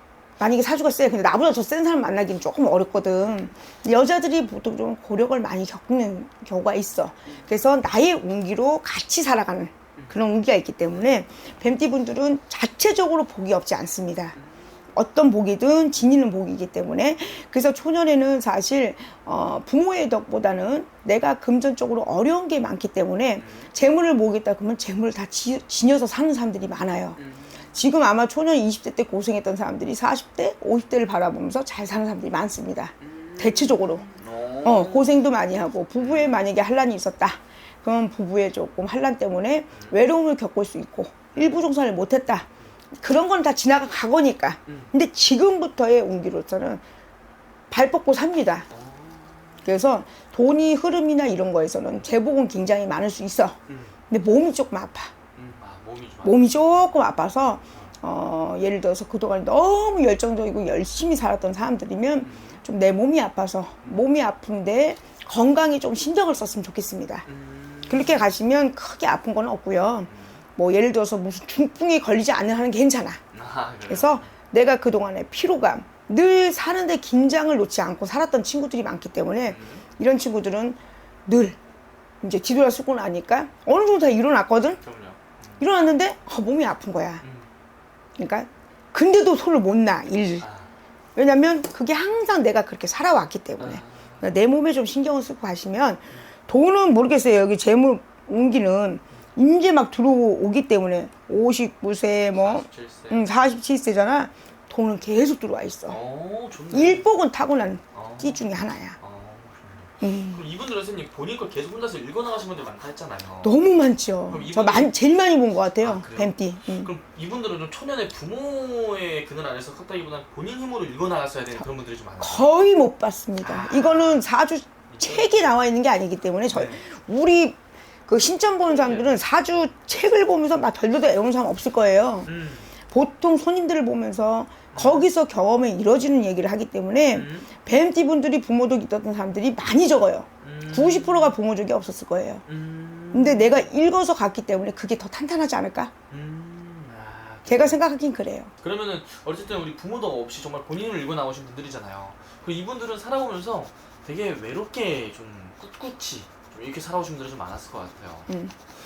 만약에 사주가 세 근데 나보다 더 센 사람 만나기는 조금 어렵거든. 여자들이 보통 좀 고력을 많이 겪는 경우가 있어. 그래서 나의 운기로 같이 살아가는 그런 운기가 있기 때문에 뱀띠 분들은 자체적으로 복이 없지 않습니다. 어떤 복이든 지니는 복이기 때문에 그래서 초년에는 사실 어, 부모의 덕보다는 내가 금전적으로 어려운 게 많기 때문에 재물을 모으겠다 그러면 재물을 다 지, 지녀서 사는 사람들이 많아요. 지금 아마 초년 20대 때 고생했던 사람들이 40대, 50대를 바라보면서 잘 사는 사람들이 많습니다. 대체적으로. 어, 고생도 많이 하고 부부에 만약에 한란이 있었다. 그럼 부부의 조금 한란 때문에 외로움을 겪을 수 있고 일부 종사를 못했다. 그런 건 다 지나가 가거니까. 근데 지금부터의 운기로서는 발 뻗고 삽니다. 그래서 돈이 흐름이나 이런 거에서는 제복은 굉장히 많을 수 있어. 근데 몸이 조금 아파. 음, 아, 몸이 조금 아파서 어, 예를 들어서 그동안 너무 열정적이고 열심히 살았던 사람들이면 좀 내 몸이 아파서 몸이 아픈데 건강에 좀 신경을 썼으면 좋겠습니다. 그렇게 가시면 크게 아픈 건 없고요. 뭐 예를 들어서 무슨 중풍이 걸리지 않는 한은 괜찮아. 아? 그래서 내가 그동안에 피로감, 늘 사는데 긴장을 놓지 않고 살았던 친구들이 많기 때문에 이런 친구들은 늘 이제 뒤돌아 쓰고 나니까 어느 정도 다 일어났거든? 일어났는데 아, 몸이 아픈 거야. 그러니까 근데도 손을 못 놔, 일. 아, 왜냐면 그게 항상 내가 그렇게 살아왔기 때문에 그러니까 내 몸에 좀 신경을 쓰고 가시면 돈은 모르겠어요. 여기 재물 운기는 이제 막 들어오기 때문에 59세 뭐 47세. 음, 47세잖아. 돈은 계속 들어와 있어. 오, 좋네. 일복은 타고난 어. 띠 중에 하나야. 어, 좋네. 음. 그럼 이분들은 선생님 본인 걸 계속 혼자서 읽어나가신 분들 많다 했잖아요. 너무 많죠. 그럼 저 이분은- 많, 제일 많이 본 것 같아요. 아, 그래요? 뱀띠. 음. 그럼 이분들은 좀 초년에 부모의 그늘 아래서 컸다기보다는 본인 힘으로 읽어나갔어야 되는 그런 분들이 좀 많아요. 거의 못 봤습니다. 아. 이거는 사주 책이 나와 있는 게 아니기 때문에 저희 네. 우리 그 신점 보는 사람들은 사주 책을 보면서 막 덜덜덜 외우는 사람 없을 거예요. 음. 보통 손님들을 보면서 거기서 경험에 이루어지는 얘기를 하기 때문에 음. 뱀띠 분들이 부모덕 있었던 사람들이 많이 적어요. 음. 90%가 부모적이 없었을 거예요. 음. 근데 내가 읽어서 갔기 때문에 그게 더 탄탄하지 않을까? 음. 아. 제가 생각하긴 그래요. 그러면은 어쨌든 우리 부모도 없이 정말 본인을 읽어 나오신 분들이잖아요. 그 이분들은 살아오면서 되게 외롭게 좀 꿋꿋이 좀 이렇게 살아오신 분들이 좀 많았을 것 같아요.